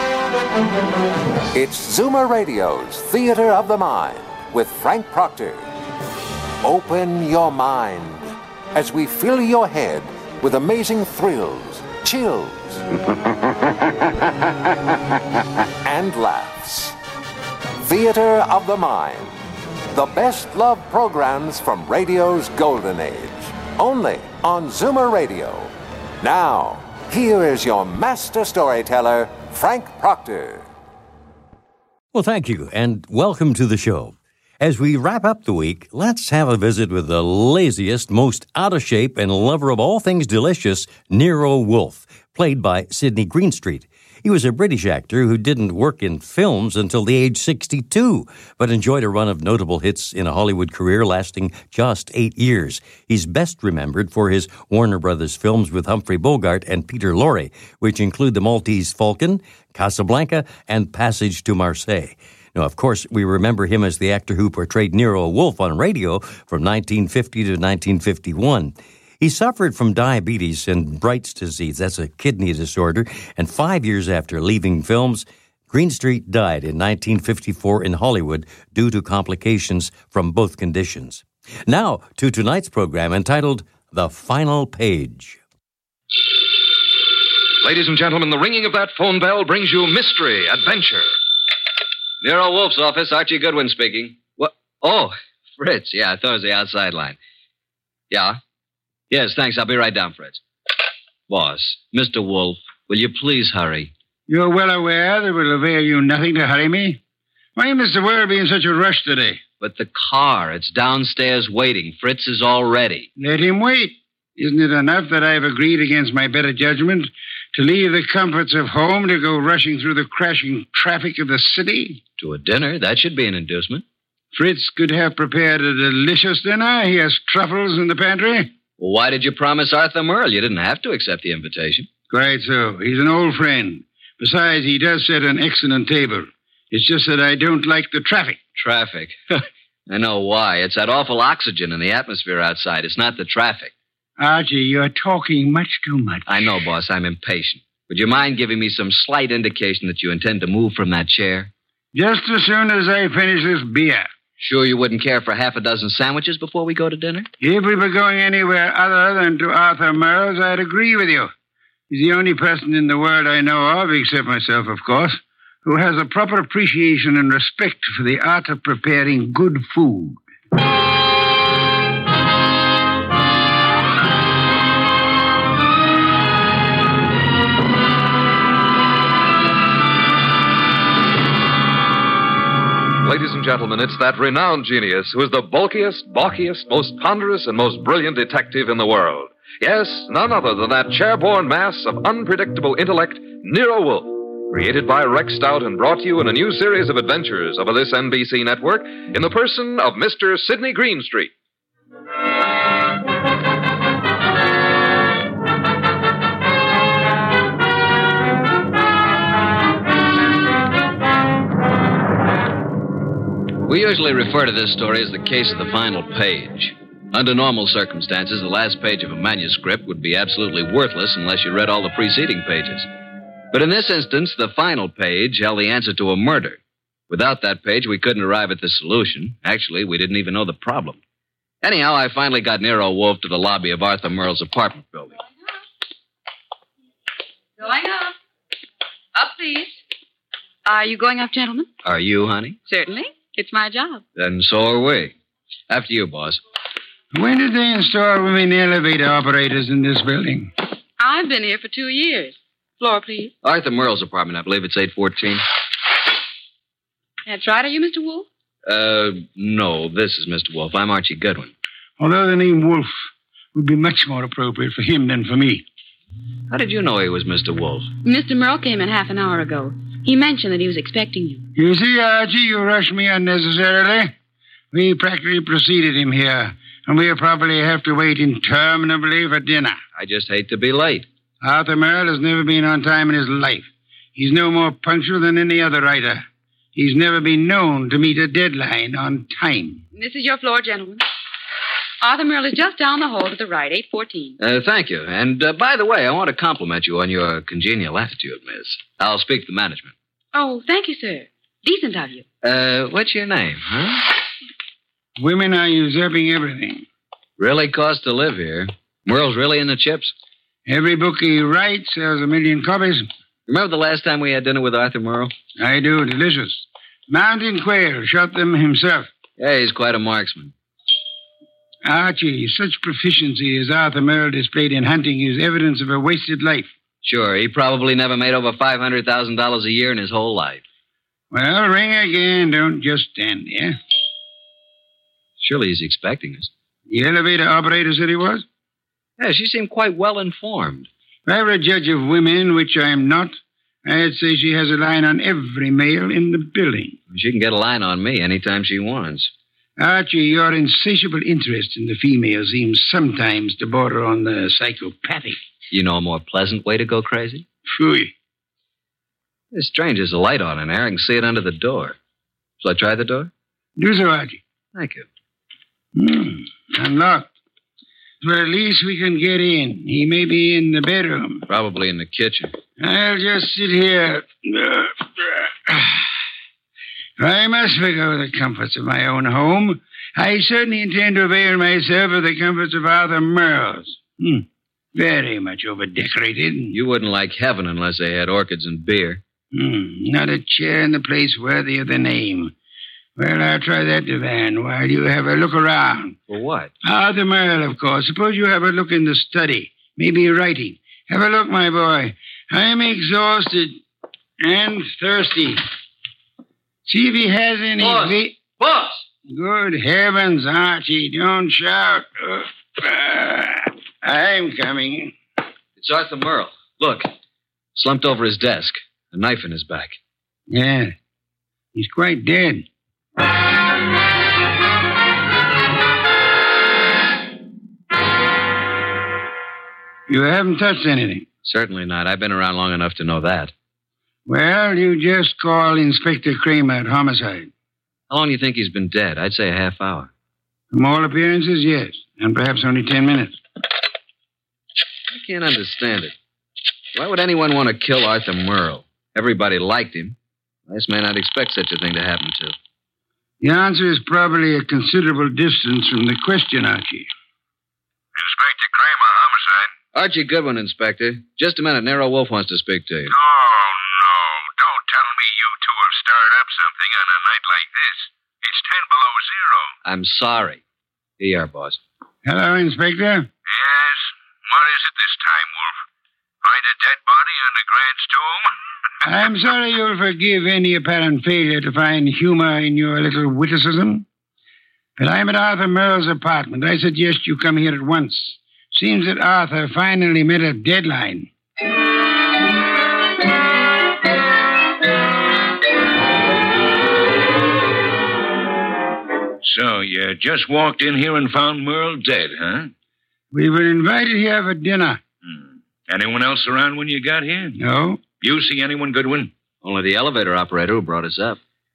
It's Zoomer Radio's Theater of the Mind with Frank Proctor. Open your mind as we fill your head with amazing thrills, chills, and laughs. Theater of the Mind. The best love programs from radio's golden age. Only on Zoomer Radio. Now, here is your master storyteller, Frank Proctor. Well, thank you, and welcome to the show. As we wrap up the week, let's have a visit with the laziest, most out of shape, and lover of all things delicious, Nero Wolfe, played by Sidney Greenstreet. He was a British actor who didn't work in films until the age 62, but enjoyed a run of notable hits in a Hollywood career lasting just eight years. He's best remembered for his Warner Brothers films with Humphrey Bogart and Peter Lorre, which include The Maltese Falcon, Casablanca, and Passage to Marseille. Now, of course, we remember him as the actor who portrayed Nero Wolfe on radio from 1950 to 1951. He suffered from diabetes and Bright's disease, that's a kidney disorder, and five years after leaving films, Greenstreet died in 1954 in Hollywood due to complications from both conditions. Now to tonight's program entitled The Final Page. Ladies and gentlemen, the ringing of that phone bell brings you mystery, adventure. Nero Wolf's office, Archie Goodwin speaking. What? Oh, Fritz. Yeah, Thursday outside line. Yeah. Yes, thanks. I'll be right down, Fritz. Boss, Mr. Wolf, will you please hurry? You're well aware that it will avail you nothing to hurry me. Why must the world be in such a rush today? But the car, it's downstairs waiting. Fritz is all ready. Let him wait. Isn't it enough that I've agreed against my better judgment to leave the comforts of home to go rushing through the crashing traffic of the city? To a dinner, that should be an inducement. Fritz could have prepared a delicious dinner. He has truffles in the pantry. Well, why did you promise Arthur Merle? You didn't have to accept the invitation. Quite so. He's an old friend. Besides, he does set an excellent table. It's just that I don't like the traffic. Traffic. I know why. It's that awful oxygen in the atmosphere outside. It's not the traffic. Archie, you're talking much too much. I know, boss, I'm impatient. Would you mind giving me some slight indication that you intend to move from that chair? Just as soon as I finish this beer. Sure, you wouldn't care for half a dozen sandwiches before we go to dinner? If we were going anywhere other than to Arthur Merle's, I'd agree with you. He's the only person in the world I know of, except myself, of course, who has a proper appreciation and respect for the art of preparing good food. Ladies and gentlemen, it's that renowned genius who is the bulkiest, balkiest, most ponderous, and most brilliant detective in the world. Yes, none other than that chairborne mass of unpredictable intellect, Nero Wolfe, created by Rex Stout and brought to you in a new series of adventures over this NBC network in the person of Mr. Sidney Greenstreet. We usually refer to this story as the case of the final page. Under normal circumstances, the last page of a manuscript would be absolutely worthless unless you read all the preceding pages. But in this instance, the final page held the answer to a murder. Without that page, we couldn't arrive at the solution. Actually, we didn't even know the problem. Anyhow, I finally got Nero Wolfe to the lobby of Arthur Merle's apartment building. Going up. Up, please. Are you going up, gentlemen? Are you, honey? Certainly. It's my job. Then so are we. After you, boss. When did they install women elevator operators in this building? I've been here for two years. Floor, please. Arthur Merle's apartment, I believe it's 814. That's right. Are you Mr. Wolf? Uh, no, this is Mr. Wolf. I'm Archie Goodwin. Although the name Wolf would be much more appropriate for him than for me. How did you know he was Mr. Wolf? Mr. Merle came in half an hour ago. He mentioned that he was expecting you. You see, Archie, you rush me unnecessarily. We practically preceded him here, and we'll probably have to wait interminably for dinner. I just hate to be late. Arthur Merrill has never been on time in his life. He's no more punctual than any other writer. He's never been known to meet a deadline on time. This is your floor, gentlemen. Arthur Merle is just down the hall to the right, 814. Uh, thank you. And uh, by the way, I want to compliment you on your congenial attitude, miss. I'll speak to the management. Oh, thank you, sir. Decent of you. Uh, what's your name, huh? Women are usurping everything. Really costs to live here. Merle's really in the chips. Every book he writes sells a million copies. Remember the last time we had dinner with Arthur Merle? I do, delicious. Mountain Quail shot them himself. Yeah, he's quite a marksman. Archie, such proficiency as Arthur Merle displayed in hunting is evidence of a wasted life. Sure, he probably never made over $500,000 a year in his whole life. Well, ring again. Don't just stand there. Surely he's expecting us. The elevator operator said he was. Yeah, she seemed quite well informed. If I were a judge of women, which I am not, I'd say she has a line on every male in the building. She can get a line on me anytime she wants. Archie, your insatiable interest in the female seems sometimes to border on the psychopathic. You know a more pleasant way to go crazy? Phew. It's strange. There's a light on in there. I can see it under the door. Shall I try the door? Do so, Archie. Thank you. Hmm. Unlocked. Well, at least we can get in. He may be in the bedroom. Probably in the kitchen. I'll just sit here. Oh, I must forego the comforts of my own home. I certainly intend to avail myself of the comforts of Arthur Merle's. Hmm. Very much overdecorated. You wouldn't like heaven unless they had orchids and beer. Hmm. Not a chair in the place worthy of the name. Well, I'll try that divan while you have a look around. For what? Arthur Merle, Ah, of course. Suppose you have a look in the study. Maybe writing. Have a look, my boy. I'm exhausted and thirsty. See if he has any. Boss. ve- Boss! Good heavens, Archie, don't shout. Ugh. Ah, I'm coming. It's Arthur Merle. Look. Slumped over his desk, a knife in his back. Yeah, he's quite dead. You haven't touched anything. Certainly not. I've been around long enough to know that. Well, you just call Inspector Kramer at homicide. How long do you think he's been dead? I'd say a half hour. From all appearances, yes, and perhaps only ten minutes. I can't understand it. Why would anyone want to kill Arthur Merle? Everybody liked him. This man, I'd expect such a thing to happen to. The answer is probably a considerable distance from the question, Archie. Inspector Kramer, homicide. Archie Goodwin, Inspector. Just a minute. Nero Wolf wants to speak to you. Oh, no. Don't tell me you two have started up something on a night like this. It's ten below zero. I'm sorry. Here you are, boss. Hello, Inspector. Yes? What is it this time, Wolf? Find a dead body under Grant's tomb? I'm sorry you'll forgive any apparent failure to find humor in your little witticism. But I'm at Arthur Merle's apartment. I suggest you come here at once. Seems that Arthur finally met a deadline. So, you just walked in here and found Merle dead, huh? We were invited here for dinner. Anyone else around when you got here? No? You see anyone, Goodwin? Only the elevator operator who brought us up.